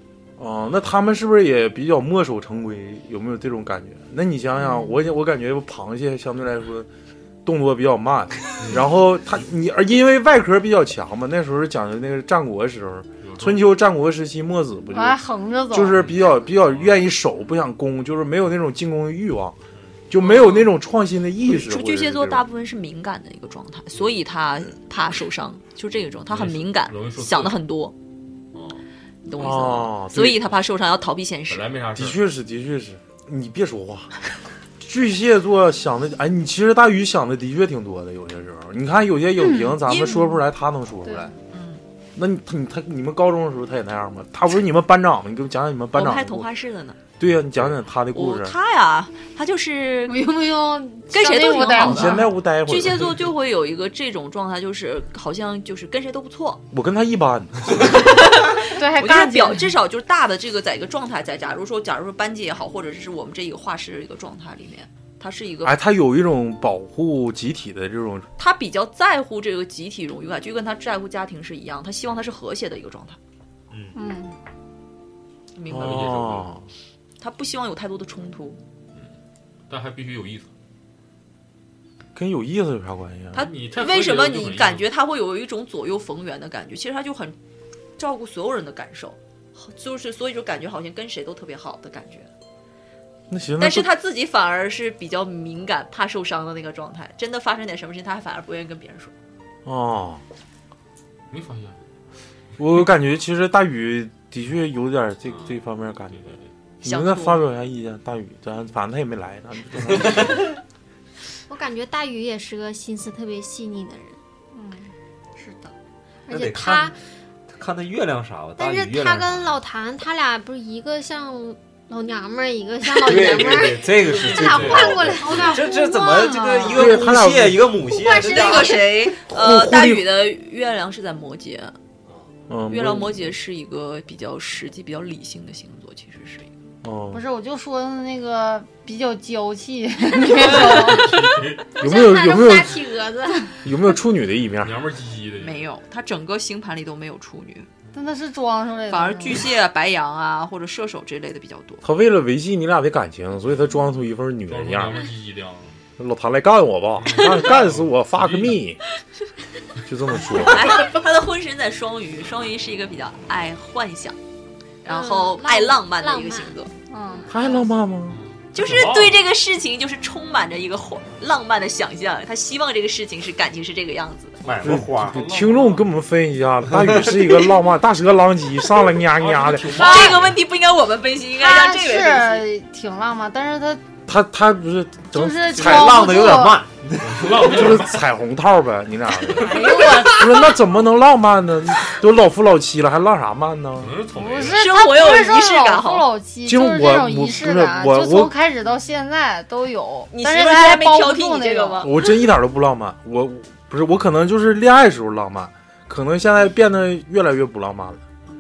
哦，那他们是不是也比较墨守成规？有没有这种感觉？那你想想，嗯我我感觉螃蟹相对来说动作比较慢，然后它你而因为外壳比较强嘛，那时候讲究那个战国时候，春秋战国时期墨子不我就啊还横着走，就是比较比较愿意守，不想攻，就是没有那种进攻的欲望，就没有那种创新的意识。巨或者巨是蟹座这种大部分是敏感的一个状态，所以他怕受伤，就这种，他很敏感容易，受刺激想的很多，哦，你懂我意思吗？哦，对所以他怕受伤，要逃避现本实。来没啥事的儿，确是，的确是，你别说话。巨蟹座想的，哎，你其实大鱼想的的确挺多的，有些时候，你看有些影评咱嗯因为们说不出来，他能说出对来。嗯，那你他你他你们高中的时候他也那样吗？他不是你们班长吗？你给我讲讲你们我班们长拍的童故事。话式的呢，对呀、你讲讲他的故我事。他呀，他就是我用不用跟谁都挺好的你先在屋待一会儿。巨蟹座就会有一个这种状态，就是好像就是跟谁都不错，我跟他一般，对，还我就是干表，净至少就是大的这个在一个状态，在假如说，假如说班级也好，或者是我们这一个画室的一个状态里面，他是一个哎，他有一种保护集体的这种，他比较在乎这个集体荣誉感，就跟他在乎家庭是一样，他希望他是和谐的一个状态，嗯，明白吗？哦，他不希望有太多的冲突，但还必须有意思。跟有意思有啥关系啊？他你太为什么和谐了就你很意思感觉他会有一种左右逢源的感觉？其实他就很照顾所有人的感受，就是所以就感觉好像跟谁都特别好的感觉。那行，那但就是他自己反而是比较敏感、怕受伤的那个状态，真的发生点什么事情，他还反而不愿意跟别人说。哦，没发现？啊我感觉其实大宇的确有点这嗯这方面感觉对。对对，你们想再多发表一下意见，大宇，咱反正他也没 来，咱们就这么我感觉大宇也是个心思特别细腻的人，是的，嗯而那得且他看，看他月亮啥吧，大但宇是月他亮啥跟老谭他俩不是一个像老娘们儿，一个像老爷对对们儿，对，这个是他最俩重换要过来的。，我俩这这怎么这个一个对他俩公蟹一个母蟹互换？这是那的个 谁，互呃，互大利宇的月亮是在摩羯，嗯，月亮摩羯，羯是一个比较实际、比较理性的星座，其实是一个。不嗯，是，我就说那个比较娇气，有没有像他有这没么有 大 体格子，有没有处女的一面？娘们儿唧唧的，没有，他整个星盘里都没有处女，但那是装出来的。反而巨蟹、啊、白羊啊，或者射手这类的比较多。他为了维系你俩的感情，所以他装出一份女人样装出娘们儿唧 唧的啊。老谭来干我吧，干干死我，fuck me，就这么说。 哎，他的婚神在双鱼，双鱼是一个比较爱幻想，然后嗯爱浪漫的浪一个星座，嗯，他还浪漫吗？就是对这个事情就是充满着一个幻浪漫的想象，他希望这个事情是感情是这个样子的。买过花，听众跟我们分析一 下，大宇是一个浪漫大舌狼藉，上来呀呀 的。这个问题不应该我们分析，应该他让这位分析。是挺浪漫，但是他他他不是就整是踩装不浪的有住点慢，浪漫就是彩虹套呗，你俩。不是那怎么能浪漫呢？都老夫老妻了，还浪啥漫呢？可能是草莓不人是他不是生活有说仪式感老夫好老妻，其实就是我这种我仪不式是感，我就我从开始到现在都有。你但媳是妇儿他现在还没包挑不剔住你这那个种吗？我真一点都不浪漫，我不是我可能就是恋爱时候浪漫，可能现在变得越来越不浪漫了。